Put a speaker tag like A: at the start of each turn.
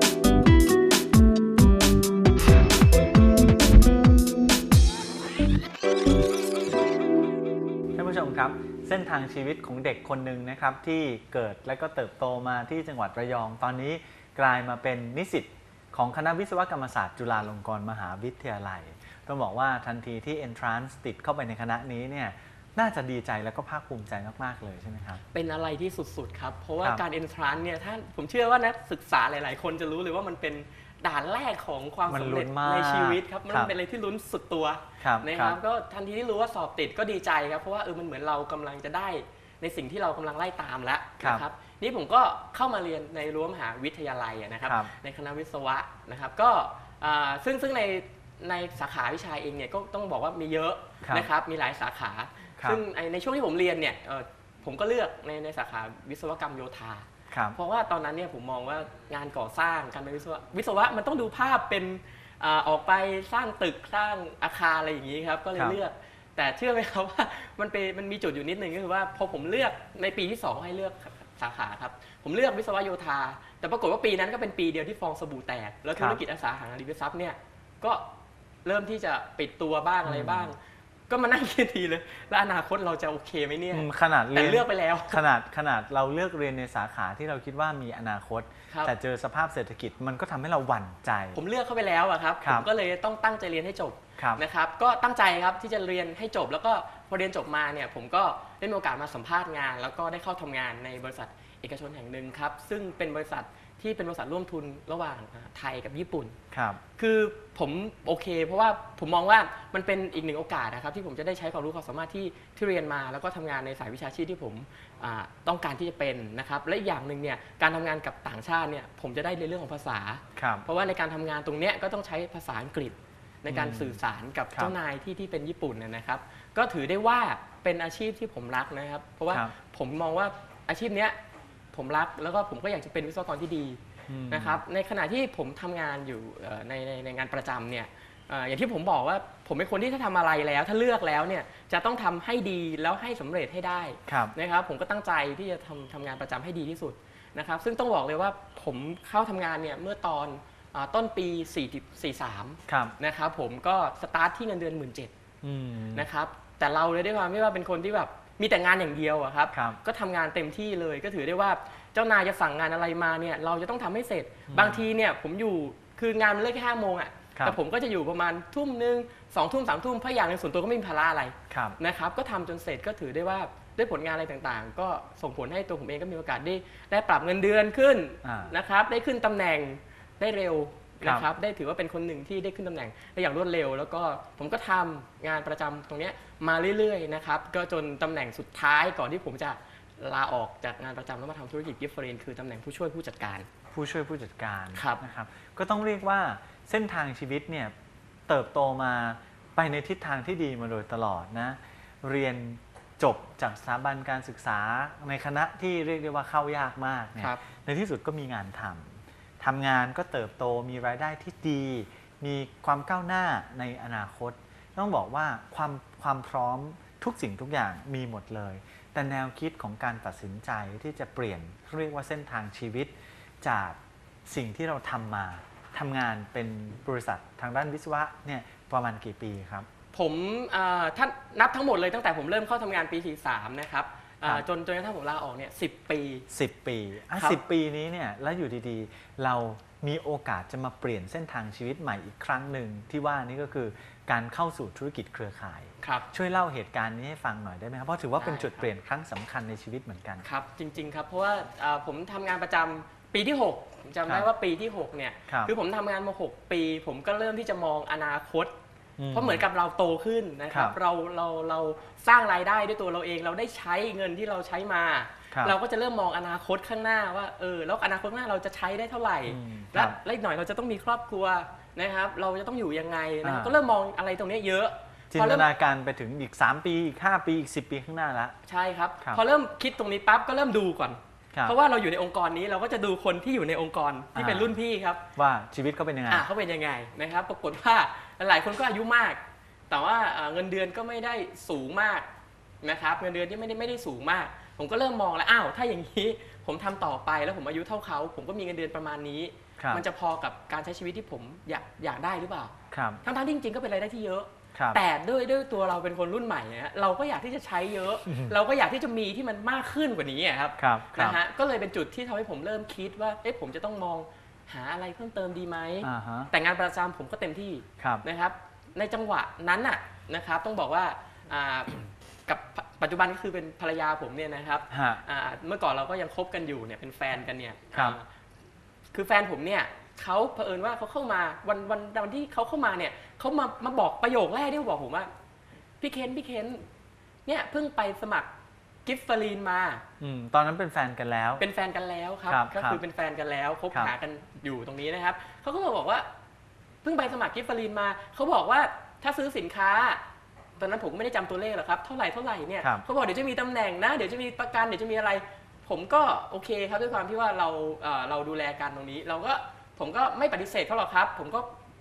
A: ผู้ชมครับ เส้นทางชีวิตของเด็กคนหนึ่งนะครับ ที่เกิดและก็เติบโตมาที่จังหวัดระยอง ตอนนี้กลายมาเป็นนิสิตของคณะวิศวกรรมศาสตร์จุฬาลงกรณ์มหาวิทยาลัยต้องบอกว่าทันทีที่ entrance ติดเข้าไปในคณะนี้เนี่ย น่าจะดีใจแล้วก็ภาคภูมิใจมาก ๆ เลยใช่ไหมครับ
B: เป็นอะไรที่สุด ๆ ครับ เพราะว่า
A: ครับ
B: การเอนทรานเนี่ยถ้าผมเชื่อว่านักศึกษาหลาย ๆ คนจะรู้เลยว่ามันเป็นด่านแรกของความ
A: มัน
B: สำ
A: ลุ้
B: เร็จ
A: นมาก
B: ในชีวิตครับ มัน
A: ครับ
B: เป็นอะไรที่ลุ้นสุดตัว
A: ครับ
B: นะ
A: ค
B: ค
A: รั
B: รับบ ก็ทันทีที่รู้ว่าสอบติดก็ดีใจครับ เพราะว่าเออมันเหมือนเรากำลังจะได้ในสิ่งที่เรากำลังไล่ตามแล้ว
A: ครับ
B: นะครับ นี่ผมก็เข้ามาเรียนในรั้วมหาวิทยาลัยอะนะครับ
A: ครับ
B: ในคณะวิศวะนะครับก็อ่าซึ่งซึ่งในในสาขาวิชาเองเนี่ยก็ต้องบอกว่ามีเยอะ
A: ครับ
B: นะครับมีหลายสาขา
A: ครับ
B: ซึ่งในในช่วงที่ผมเรียนเนี่ยเอ่อผมก็เลือกในในสาขาวิศวกรรมโยธา
A: ครับ
B: เพราะว่าตอนนั้นเนี่ยผมมองว่างานก่อสร้างการเป็นวิศวะวิศวะมันต้องดูภาพเป็นอาออกไปสร้างตึกสร้างอาคารอะไรอย่างนี้ครับก็เลย
A: ครับ
B: เลือก แต่เชื่อไหมครับว่ามันเป็นมันมีจุดอยู่นิดนึงก็คือว่าพอผมเลือกในปีที่ 2 ให้เลือกสาขาครับผมเลือกวิศวะโยธา แต่ปรากฏว่าปีนั้นก็เป็นปีเดียวที่ฟองสบู่แตก แล้วธุรกิจอสังหาริมทรัพย์เนี่ยก็เริ่มที่จะปิดตัวบ้างอะไรบ้าง ก็มานั่งคิดทีเลย แล้วอนาคตเราจะโอเคไหมเนี่ย
A: อืมขนาด
B: แต่
A: เรียน
B: เลือกไปแล้ว
A: ขนาดขนาดเราเลือกเรียนในสาขาที่เราคิดว่ามีอนาคต
B: ครับ
A: แต่เจอสภาพเศรษฐกิจมันก็ทำให้เราหวั่นใจ
B: ผมเลือกเข้าไปแล้วอะครับ
A: ค
B: ผ
A: รับ
B: มก็เลยต้องตั้งใจเรียนให้จบ
A: ครับ
B: นะครับ ก็ตั้งใจครับที่จะเรียนให้จบ แล้วก็พอเรียนจบมาเนี่ยผมก็ได้มีโอกาสมาสัมภาษณ์งาน แล้วก็ได้เข้าทำงานในบริษัทเอกชนแห่งหนึ่งครับ ซึ่งเป็นบริษัท ที่เป็นบริษัทร่วมทุนระหว่างอ่าไทยกับญี่ปุ่น
A: ครับ
B: คือผมโอเค เพราะว่าผมมองว่ามันเป็นอีกหนึ่งโอกาสนะครับที่ผมจะได้ใช้ความรู้ความสามารถที่ที่เรียนมา แล้วก็ทำงานในสายวิชาชีพที่ผมอ่าต้องการที่จะเป็นนะครับและอีกอย่างหนึ่งเนี่ยการทำงานกับต่างชาติเนี่ยผมจะได้ในเรื่องของภาษา
A: ครับ
B: เพราะว่าในการทำงานตรงเนี้ยก็ต้องใช้ภาษาอังกฤษในการ
A: อืม
B: สื่อสารกับ
A: ครับ
B: เจ้านายที่ที่เป็นญี่ปุ่นนะนะครับ ก็ถือได้ว่าเป็นอาชีพที่ผมรักนะครับ เพราะว่า
A: ครับ
B: ผมมองว่าอาชีพเนี้ย ผมรัก แล้วก็ผมก็อยากจะเป็นวิศวกรที่ดี
A: อืม
B: นะครับในขณะที่ผมทำงานอยู่เอ่อในในในงานประจำเนี่ยเอ่ออย่างที่ผมบอกว่าผมเป็นคนที่ถ้าทำอะไรแล้ว ถ้าเลือกแล้วเนี่ยจะต้องทำให้ดีแล้วให้สำเร็จให้ได้
A: ครับ
B: นะครับผมก็ตั้งใจที่จะทำทำงานประจำให้ดีที่สุดนะครับซึ่งต้องบอกเลยว่าผมเข้าทำงานเนี่ยเมื่อตอนอาต้นปี4 43
A: ครับ
B: นะครับผมก็สตาร์ทที่เงินเดือน 1 7ื่น
A: อืม
B: นะครับแต่เราเลยด้วยความที่ว่าเป็นคนที่แบบ มีแต่งานอย่างเดียวอะครับ
A: ครับ
B: ก็ทำงานเต็มที่เลยก็ถือได้ว่าเจ้านายจะสั่งงานอะไรมาเนี่ยเราจะต้องทำให้เสร็จ
A: อืม
B: บางทีเนี่ยผมอยู่คืองานมันเลิกแค่ห้าโมงอะ
A: ครับ
B: แต่ผมก็จะอยู่ประมาณทุ่มหนึ่งสองทุ่มสามทุ่มเพราะอย่างในงส่วนตัวก็ไม่มีภาระอะไร
A: ครับ
B: นะครับก็ทำจนเสร็จก็ถือได้ว่าด้วยผลงานอะไรต่างๆ ก็ส่งผลให้ตัวผมเองก็มีโอกาสได้ได้ปรับเงินเดือนขึ้น
A: อ่าน
B: นะครับได้ขึ้นตำแหน่งได้เร็ว
A: ครับ
B: นะครับได้ถือว่าเป็นคนหนึ่งที่ได้ขึ้นตำแหน่งได้อย่างรวดเร็ว แล้วก็ผมก็ทำงานประจำตรงเนี้ยมาเรื่อยๆนะครับก็จนตำแหน่งสุดท้ายก่อนที่ผมจะลาออกจากงานประจำแล้วมาทำธุรกิจกิฟต์เฟรนคือตำแหน่งผู้ช่วยผู้จัดการ
A: ผู้ช่วยผู้จัดการ
B: ครับ
A: นะครับ ก็ต้องเรียกว่าเส้นทางชีวิตเนี่ยเติบโตมาไปในทิศทางที่ดีมาโดยตลอดนะเรียนจบจากสถาบันการศึกษาในคณะที่เรียกได้ว่าเข้ายากมากเนี่ย
B: ครับ
A: ในที่สุดก็มีงานทำ ทำงานก็เติบโตมีรายได้ที่ดี มีความก้าวหน้าในอนาคต ต้องบอกว่าความความพร้อมทุกสิ่งทุกอย่างมีหมดเลย แต่แนวคิดของการตัดสินใจที่จะเปลี่ยนเรียกว่าเส้นทางชีวิต จากสิ่งที่เราทำมาทำงานเป็นบริษัททางด้านวิศวะเนี่ยประมาณกี่ปีครับ
B: ผมอ่อถ้านับทั้งหมดเลยตั้งแต่ผมเริ่มเข้าทำงานปี 43 นะครับ อ่อ
A: ครับ
B: จนจนกระทั่งผมลาออกเนี่ยสิปี
A: 10 ปีอะ
B: ครับ
A: สิปีนี้เนี่ยแล้วอยู่ดีๆ เรามีโอกาสจะมาเปลี่ยนเส้นทางชีวิตใหม่อีกครั้งหนึ่งที่ว่านี่ก็คือการเข้าสู่ธุรกิจเครือข่าย
B: ครับ
A: ช่วยเล่าเหตุการณ์นี้ให้ฟังหน่อยได้ไหมครับเพราะถือว่าเป็น
B: ได้
A: จุด
B: ครับ
A: เปลี่ยนครั้งสำคัญในชีวิตเหมือนกัน
B: ครับ จริง ๆ ครับ เพราะว่าเอ่อผมทำงานประจำปีที่ 6 ผมจำได้
A: ครับ
B: ว่าปีที่ 6 เนี่ย
A: ครับ
B: อผมทำงานมา 6 ปี ผมก็เริ่มที่จะมองอนาคต เพราะเหมือนกับเราโตขึ้นนะครั
A: ครับบ
B: เราเราเราสร้างรายได้ด้วยตัวเราเองเราได้ใช้เงินที่เราใช้มา
A: ครับ
B: เราก็จะเริ่มมองอนาคตข้างหน้าว่าเออแล้วอนาคตข้างหน้าเราจะใช้ได้เท่าไหร่
A: อืม
B: และ
A: ครับ
B: และอีกหน่อยเราจะต้องมีครอบครัวนะครับ เราจะต้องอยู่ยังไงนะครับ
A: อ่า
B: ก็เริ่มมองอะไรตรงเนี้ยเยอะ
A: จิน
B: พอ
A: ต
B: เริ่ม
A: นาการไปถึงอีก 3 ปี อีก 5 ปี อีก 10 ปีข้างหน้าละ
B: ใช่ครับ
A: ครับ
B: พอเริ่มคิดตรงนี้ปั๊บก็เริ่มดูก่อน
A: ครับ
B: เพราะว่าเราอยู่ในองค์กรนี้เราก็จะดูคนที่อยู่ในองค์กรที่
A: อ่า
B: เป็นรุ่นพี่ครับ
A: ว่าชีวิตเขาเป็นยังไง
B: อ่าเขาเป็นยังไงนะครับ ปรากฏว่าหลายคนก็อายุมาก แต่ว่าอ่าเงินเดือนก็ไม่ได้สูงมากนะครับ เงินเดือนที่ไม่ได้ไม่ได้สูงมาก ผมก็เริ่มมองแล้วอ้าวถ้าอย่างนี้ผมทำต่อไปแล้วผมอายุเท่าเขา ผมก็มีเงินเดือนประมาณนี้
A: ครับ
B: มันจะพอกับการใช้ชีวิตที่ผมอยากอยากได้หรือเปล่า
A: ครับ
B: ทั้งๆที่จริงๆก็เป็นรายได้ที่เยอะ
A: ครับ
B: แต่ด้วยด้วยตัวเราเป็นคนรุ่นใหม่นะเราก็อยากที่จะใช้เยอะ
A: อือฮึ
B: เราก็อยากที่จะมีที่มันมากขึ้นกว่านี้อะครับ
A: ครับครั
B: นะ
A: บ
B: ฮะก็เลยเป็นจุดที่ทำให้ผมเริ่มคิดว่าเอ๊ะผมจะต้องมองหาอะไรเพิ่มเติมดีไหม
A: อ่าฮะ
B: แต่งานประจำผมก็เต็มที่
A: ครับ
B: นะครับในจังหวะนั้นน่ะนะครับต้องบอกว่าอ่า กับปัจจุบันก็คือเป็นภรรยาผมเนี่ยนะครับ
A: ฮะ
B: อ่าเมื่อก่อนเราก็ยังคบกันอยู่เนี่ยเป็นแฟนกันเนี่ย
A: ครับ
B: อ่าคือแฟนผมเนี่ย เขาเผอิญว่าเขาเข้ามาวันวันวันที่เขาเข้ามาเนี่ยเขามามาบอกประโยคแรกที่เขาบอกผมว่าพี่เคนพี่เคนเนี่ยเพิ่งไปสมัครกิฟต์ฟรีนมา
A: อืมตอนนั้นเป็นแฟนกันแล้ว
B: เป็นแฟนกันแล้วครับ
A: ครับ
B: ก็
A: ครับ
B: คือเป็นแฟนกันแล้วคบ
A: ครับ
B: หากันอยู่ตรงนี้นะครับเขาก็มาบอกว่า เพิ่งไปสมัครกิฟต์ฟรีนมาเขาบอกว่าถ้าซื้อสินค้า ตอนนั้นผมก็ไม่ได้จำตัวเลขหรอกครับ เท่าไหร่เท่าไหร่เนี่ย
A: ครับ
B: เขาบอกเดี๋ยวจะมีตำแหน่งนะเดี๋ยวจะมีประกันเดี๋ยวจะมีอะไร ผมก็โอเคครับด้วยความที่ว่าเราเอ่อเราดูแลกันตรงนี้ เราก็ ผมก็ไม่ปฏิเสธเขาหรอกครับ ผมก็